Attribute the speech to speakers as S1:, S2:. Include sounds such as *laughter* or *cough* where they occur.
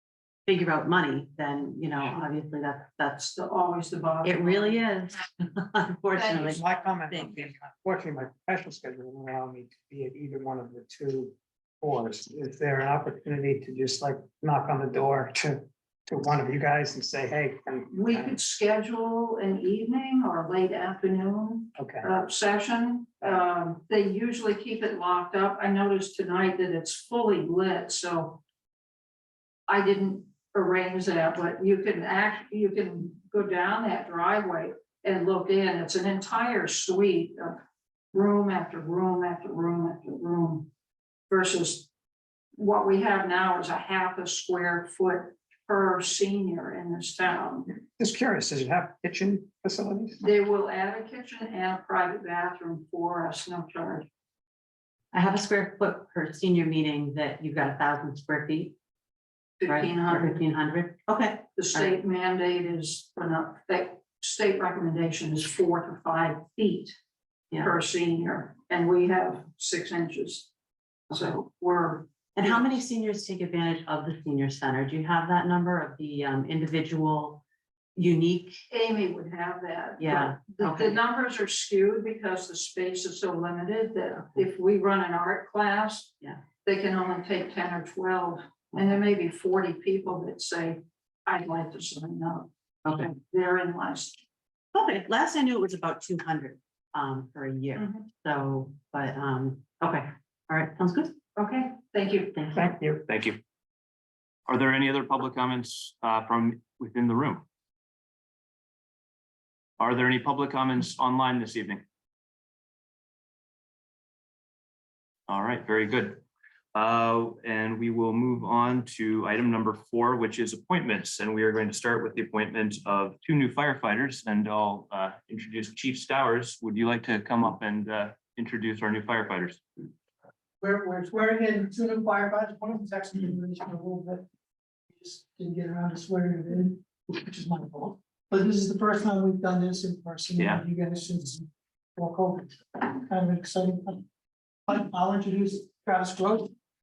S1: figure out money, then, you know, obviously that, that's,
S2: the, always the bottom.
S1: it really is, *laughs*
S3: Just
S1: unfortunately.
S3: My comment,
S1: Thank
S3: would be, unfortunately, my professional schedule won't allow me to be at either one of the two boards. Is there an opportunity to just like knock on the door to, to one of you guys and say, hey? can-
S2: We could schedule an evening or late afternoon
S3: Okay,
S2: uh, session. Um, They usually keep it locked up. I noticed tonight that it's fully lit, so I didn't arrange that, but you can act, you can go down that driveway and look in. It's an entire suite of room after room after room after room versus what we have now is a half a square foot per senior in this town.
S3: just curious, does it have kitchen facilities?
S2: They will add a kitchen and a private bathroom for us, no charge.
S1: I have a square foot per senior meeting that you've got a thousand square feet, right?
S2: Fifteen hundred,
S1: Fifteen hundred, okay,
S2: the state mandate is, or not, that state recommendation is four to five feet
S1: Yeah.
S2: per senior, and we have six inches. So we're,
S1: and how many seniors take advantage of the senior center? Do you have that number of the um, individual unique?
S2: Amy would have that. but
S1: Yeah,
S2: The, the
S1: okay.
S2: numbers are skewed because the space is so limited that if we run an art class.
S1: Yeah.
S2: They can only take ten or twelve, and there may be forty people that say, I'd like to sign up,
S1: Okay,
S2: therein lies.
S1: okay, last I knew it was about two hundred um, for a
S2: Mm.
S1: year,
S4: Mm-hmm.
S1: so, but, um, okay, all right, sounds good,
S2: Okay, thank you.
S1: thank you.
S3: Thank you.
S5: Thank you. Are there any other public comments uh, from within the room? Are there any public comments online this evening? All right, very good. Uh, And we will move on to item number four, which is appointments. And we are going to start with the appointment of two new firefighters. And I'll uh, introduce Chief Stowers. Would you like to come up and uh, introduce our new firefighters?
S6: We're, we're swearing in two new firefighters, one of them's actually been released in a little bit. We Just didn't get around to swearing him in, which is my fault, but this is the first time we've done this in person. with
S5: Yeah.
S6: You guys since before COVID, kind of an exciting. one. But I'll introduce Travis Gross.